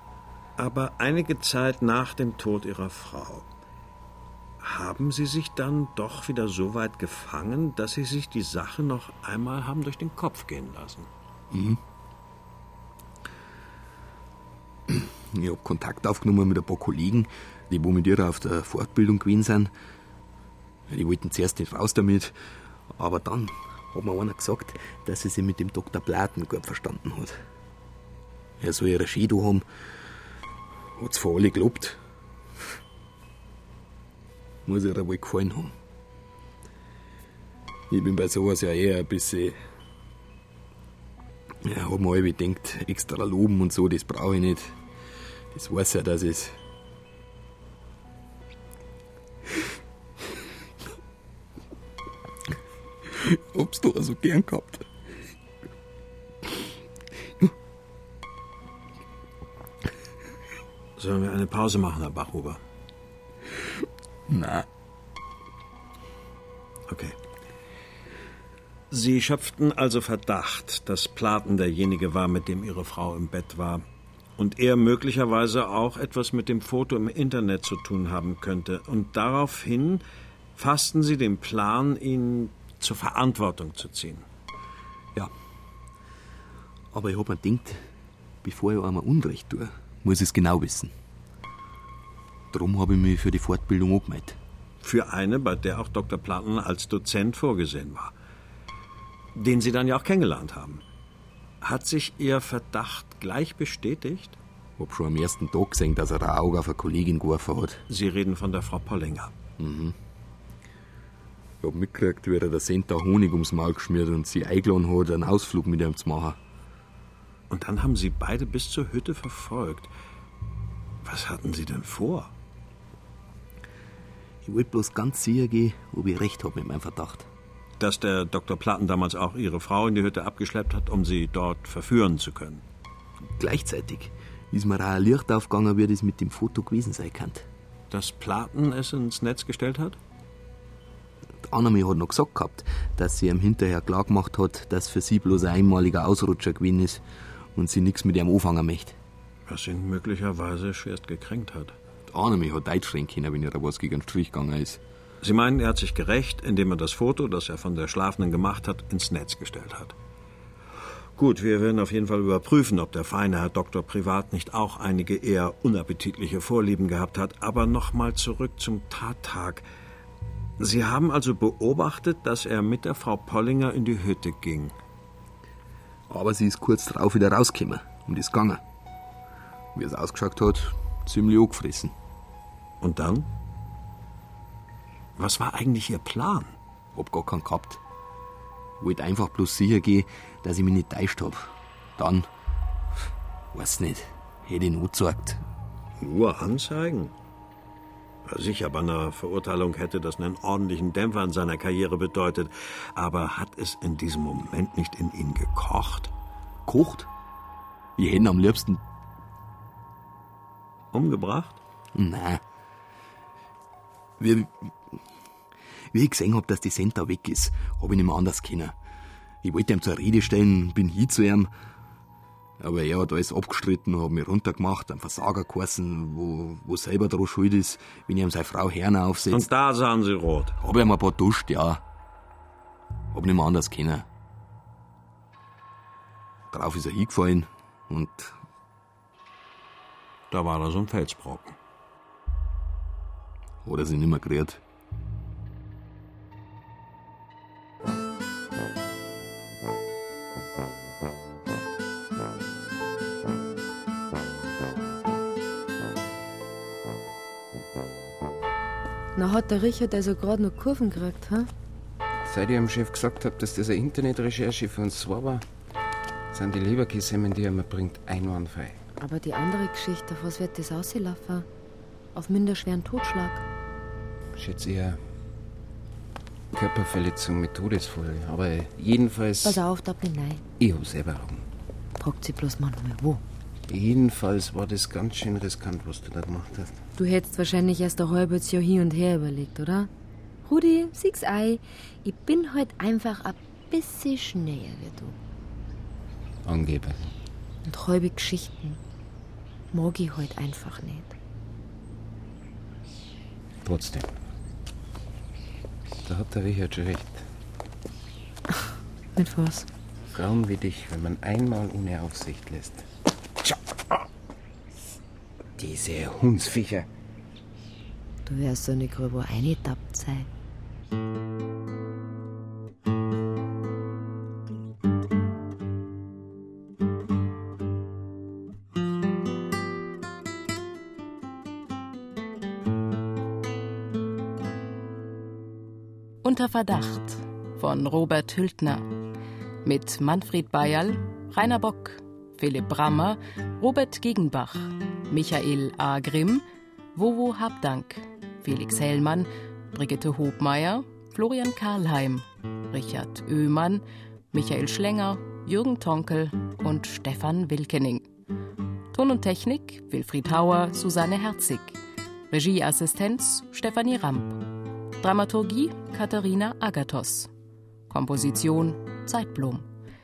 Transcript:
Aber einige Zeit nach dem Tod Ihrer Frau haben Sie sich dann doch wieder so weit gefangen, dass Sie sich die Sache noch einmal haben durch den Kopf gehen lassen. Mhm. Ich hab Kontakt aufgenommen mit ein paar Kollegen, die wo mit ihr auf der Fortbildung gewesen sind. Die wollten zuerst nicht raus damit, aber dann hat mir einer gesagt, dass sie sich mit dem Dr. Platen gut verstanden hat. Er soll ihre Ski da haben, hat's vor alle gelobt. Muss ihr wohl gefallen haben. Ich bin bei sowas ja eher ein bisschen. Ja, hab mir halb gedacht, extra loben und so, das brauche ich nicht. Das weiß ja, dass es. Ob's du also gern gehabt. Sollen wir eine Pause machen, Herr Bachhuber? Na. Okay. Sie schöpften also Verdacht, dass Platen derjenige war, mit dem Ihre Frau im Bett war. Und er möglicherweise auch etwas mit dem Foto im Internet zu tun haben könnte. Und daraufhin fassten Sie den Plan, ihn zur Verantwortung zu ziehen. Aber ich hab mir gedacht, bevor ich einmal Unrecht tue, muss ich es genau wissen. Drum habe ich mich für die Fortbildung angemeldet. Für eine, bei der auch Dr. Platten als Dozent vorgesehen war. Den Sie dann ja auch kennengelernt haben. Hat sich Ihr Verdacht gleich bestätigt? Hab schon am ersten Tag gesehen, dass er ein Auge auf eine Kollegin geworfen hat. Sie reden von der Frau Pollinger. Mhm. Ich hab mitgekriegt, wie er der Senta Honig ums Maul geschmiert und sie eingeladen hat, einen Ausflug mit ihm zu machen. Und dann haben Sie beide bis zur Hütte verfolgt. Was hatten Sie denn vor? Ich wollte bloß ganz sicher gehen, ob ich recht habe mit meinem Verdacht. dass der Dr. Platten damals auch Ihre Frau in die Hütte abgeschleppt hat, um sie dort verführen zu können. Gleichzeitig ist mir auch ein Licht aufgegangen, wie das mit dem Foto gewesen sein kann. Dass Platen es ins Netz gestellt hat? Die Annami hat noch gesagt gehabt, dass sie ihm hinterher klar gemacht hat, dass für sie bloß ein einmaliger Ausrutscher gewesen ist und sie nichts mit ihm anfangen möchte. Was ihn möglicherweise schwerst gekränkt hat. Die Annami hat einschreien können, wenn ihr da was gegen den Strich gegangen ist. Sie meinen, er hat sich gerecht, indem er das Foto, das er von der Schlafenden gemacht hat, ins Netz gestellt hat. Gut, wir werden auf jeden Fall überprüfen, ob der feine Herr Doktor privat nicht auch einige eher unappetitliche Vorlieben gehabt hat. Aber nochmal zurück zum Tattag. Sie haben also beobachtet, dass er mit der Frau Pollinger in die Hütte ging. Aber sie ist kurz darauf wieder rausgekommen, um das gegangen. Wie es ausgeschaut hat, ziemlich angefressen. Und dann? Was war eigentlich Ihr Plan? Hab gar keinen gehabt. Wollte einfach bloß sicher gehen, dass ich mich nicht täuscht hab. Dann, weiß nicht, hätte ich ihn angezeigt. Nur anzeigen? Sicher, bei einer Verurteilung hätte das einen ordentlichen Dämpfer in seiner Karriere bedeutet. Aber hat es in diesem Moment nicht in ihn gekocht? Kocht? Wir hätten am liebsten. Umgebracht? Nein. Wie, wie ich gesehen hab, dass die Senta weg ist, hab ich nicht mehr anders können. Ich wollte ihm zur Rede stellen, bin hin zu ihm. Aber er hat alles abgestritten, hat mich runtergemacht, einen Versager geheißen, wo, wo selber dran schuld ist, wenn ihm seine Frau Herner aufsetzt. Und da sahen Sie rot. Hab ihm ein paar duscht, ja. Hab nicht mehr anders können. Drauf ist er hingefallen und Da war da so ein Felsbrocken. hat er sich nicht mehr gerührt. Na, hat der Richard also gerade noch Kurven gekriegt, hä? Seit ich dem Chef gesagt habe, dass das eine Internetrecherche für uns zwei war, sind die Leberkäsemen, die er mir bringt, einwandfrei. Aber die andere Geschichte, auf was wird das auslaufen? Auf minderschweren Totschlag. Schätze eher Körperverletzung mit Todesfolge. Aber jedenfalls. Pass auf, da bin ich. nein. Ich hab selber Augen. Fragt sie bloß manchmal, wo? Jedenfalls war das ganz schön riskant, was du da gemacht hast. Du hättest wahrscheinlich erst ein halbes Jahr hin und her überlegt, oder? Rudi, sieg's ei, ich bin heute einfach ein bisschen schneller wie du. Angeblich. Und halbe Geschichten mag ich heute einfach nicht. Trotzdem. Da hat der Richard schon recht. Mit was? Frauen wie dich, wenn man einmal ohne Aufsicht lässt. Tja. Diese Hundsviecher. Du wärst so nicht grob eingetappt sein. Unter Verdacht von Robert Hültner mit Manfred Bayerl, Rainer Bock, Philipp Brammer, Robert Gegenbach, Michael A. Grimm, Wowo Habdank, Felix Hellmann, Brigitte Hobmeier, Florian Karlheim, Richard Oehmann, Michael Schlenger, Jürgen Tonkel und Stefan Wilkening. Ton und Technik Wilfried Hauer, Susanne Herzig. Regieassistenz Stefanie Ramp. Dramaturgie Katharina Agathos. Komposition Zeitblom.